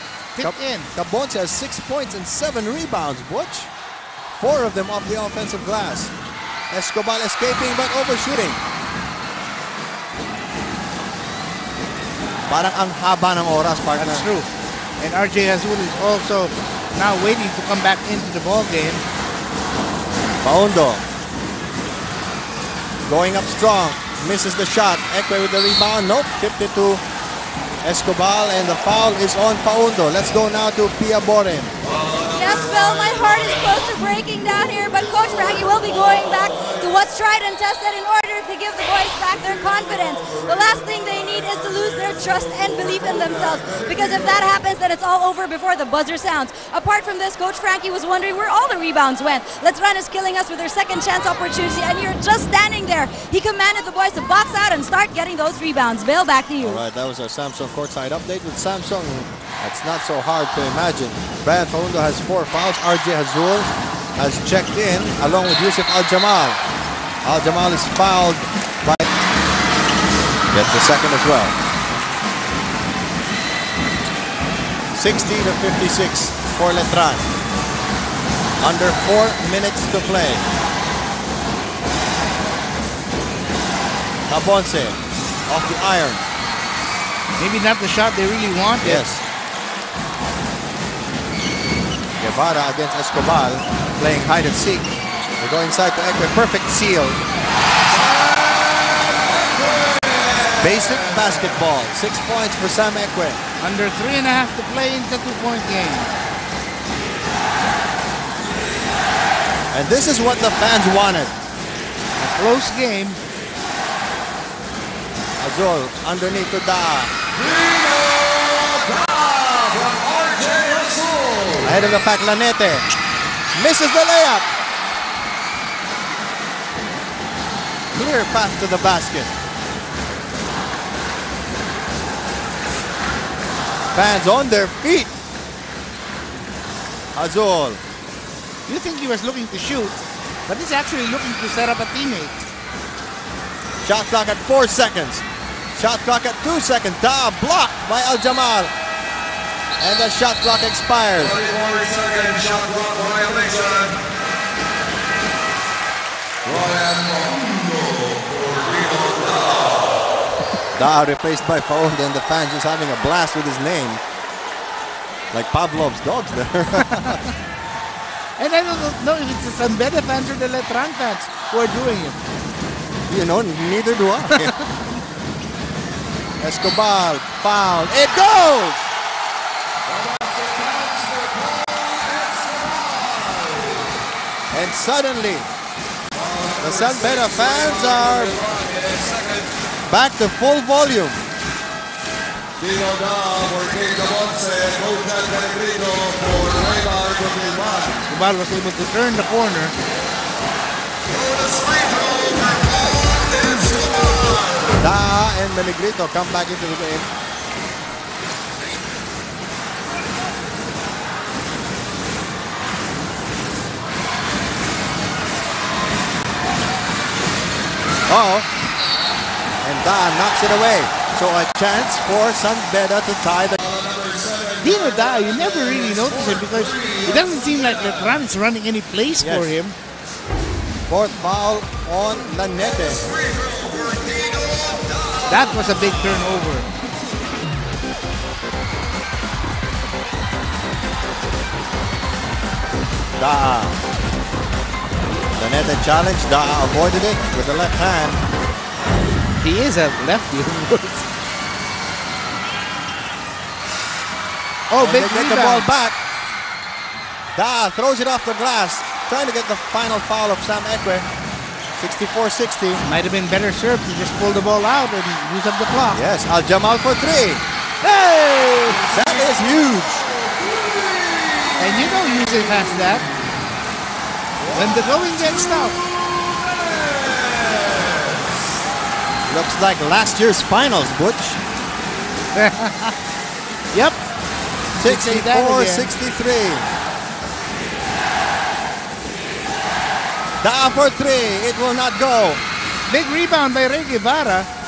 tip Cap- in. Cabonce has six points and seven rebounds, Butch. Four of them off the offensive glass. Escobar escaping but overshooting. Parang ang haba ng oras, partner. That's true. And RJ Jazul is also now waiting to come back into the ball game. Faundo. Going up strong. Misses the shot. Ekwe with the rebound. Nope. Tipped it to Escobar and the foul is on Faundo. Let's go now to Pia Boren. Phil, my heart is close to breaking down here, but Coach Frankie will be going back to what's tried and tested in order to give the boys back their confidence. The last thing they need is to lose their trust and belief in themselves, because if that happens, then it's all over before the buzzer sounds. Apart from this, Coach Frankie was wondering where all the rebounds went. Letran is killing us with their second chance opportunity, and you're just standing there. He commanded the boys to box out and start getting those rebounds. Bill, back to you. All right, that was our Samsung courtside update with Samsung. That's not so hard to imagine. Brian Faundo has four fouls. RJ Jazul has checked in along with Yusuf Al Jamal. Al Jamal is fouled by. Gets the second as well. 60 to 56 for Letran. Under four minutes to play. Cabonce off the iron. Maybe not the shot they really wanted. Yes. Guevara against Escobar playing hide and seek. They go inside to Ekwe. Perfect seal. Basic basketball. Six points for Sam Ekwe. Under three and a half to play in the two-point game. And this is what the fans wanted. A close game. Jazul underneath to Da. Ahead of the pack, Lanete. Misses the layup. Clear path to the basket. Fans on their feet. Jazul. You think he was looking to shoot, but he's actually looking to set up a teammate. Shot clock at four seconds. Shot clock at two seconds. Da blocked by Al Jamal. And the shot clock expires. 24 second shot clock violation. Ryan Mondo for Reno Da replaced by Faund and the fans just having a blast with his name. Like Pavlov's dogs there. And I don't know if it's the San Beda fans or the Letran fans who are doing it. you know, neither do I. Escobar, foul. It goes! And suddenly, the San Beda fans are back to full volume. Escobar was able to turn the corner. Da and Meligrito come back into the game. And Da knocks it away. So a chance for San Beda to tie the. Dino Da, you never really notice him because it doesn't seem like Letran is running any place Yes. for him. Fourth foul on Lanete. That was a big turnover. Da. Lanete challenge. Da avoided it with the left hand. He is a lefty. oh, And big they get the ball back. Da throws it off the glass. Trying to get the final foul of Sam Ekwe. 64-60. Might have been better served to just pull the ball out and use up the clock. Yes, Al Jamal for three. Hey! That is huge. And you know Yusuf has that. The going gets tough. Looks like last year's finals, Butch. Yep. Could say that again. 64-63. Da for three. It will not go. Big rebound by Ray Guevara.